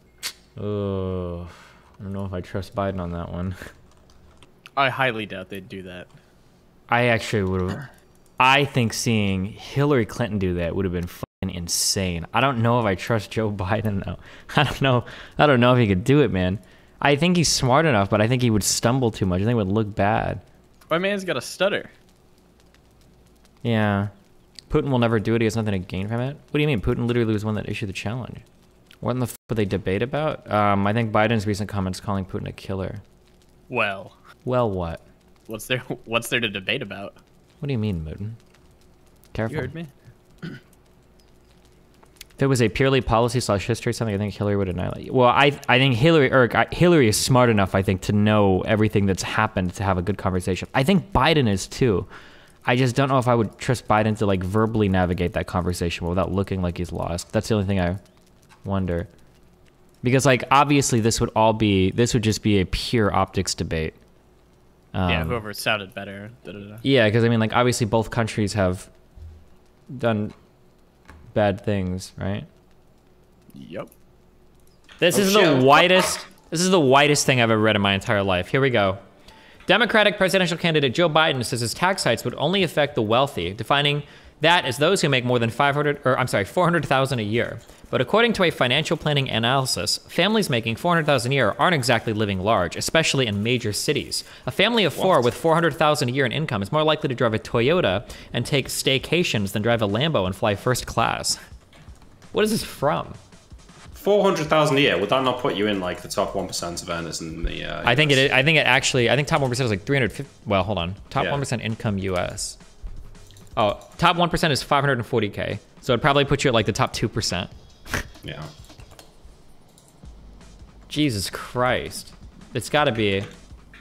Oh, I don't know if I trust Biden on that one. I highly doubt they'd do that. I actually would have. I think seeing Hillary Clinton do that would have been fucking insane. I don't know if I trust Joe Biden though. I don't know. I don't know if he could do it, man. I think he's smart enough, but I think he would stumble too much. I think it would look bad. My man's got a stutter. Yeah. Putin will never do it. He has nothing to gain from it. What do you mean? Putin literally was one that issued the challenge. What in the f would they debate about? Um, I think Biden's recent comments calling Putin a killer. Well, Well, what? what's there? What's there to debate about? What do you mean, Putin? Careful. You heard me. If it was a purely policy slash history something, I think Hillary would annihilate. you. Well, I I think Hillary or I, Hillary is smart enough, I think, to know everything that's happened to have a good conversation. I think Biden is too. I just don't know if I would trust Biden to like verbally navigate that conversation without looking like he's lost. That's the only thing I wonder. Because like obviously this would all be this would just be a pure optics debate. yeah, Um, whoever sounded better. Da, da, da. Yeah, because I mean, like, obviously both countries have done bad things, right? Yep. This Oh, is shit. the whitest. This is the whitest thing I've ever read in my entire life. Here we go. Democratic presidential candidate Joe Biden says his tax hikes would only affect the wealthy, defining that as those who make more than 500 or I'm sorry, 400,000 a year. But according to a financial planning analysis, families making 400,000 a year aren't exactly living large, especially in major cities. A family of 4 with 400,000 a year in income is more likely to drive a Toyota and take staycations than drive a Lambo and fly first class. What is this from? Four hundred thousand a year. Would that not put you in like the top one percent of earners in the? Uh, I think it. I think it actually. I think top one percent is like three hundred fifty. Well, hold on. Top Yeah. one percent income U.S. Oh, top one percent is five hundred and forty k. So it'd probably put you at like the top two percent. Yeah. Jesus Christ! It's got to be.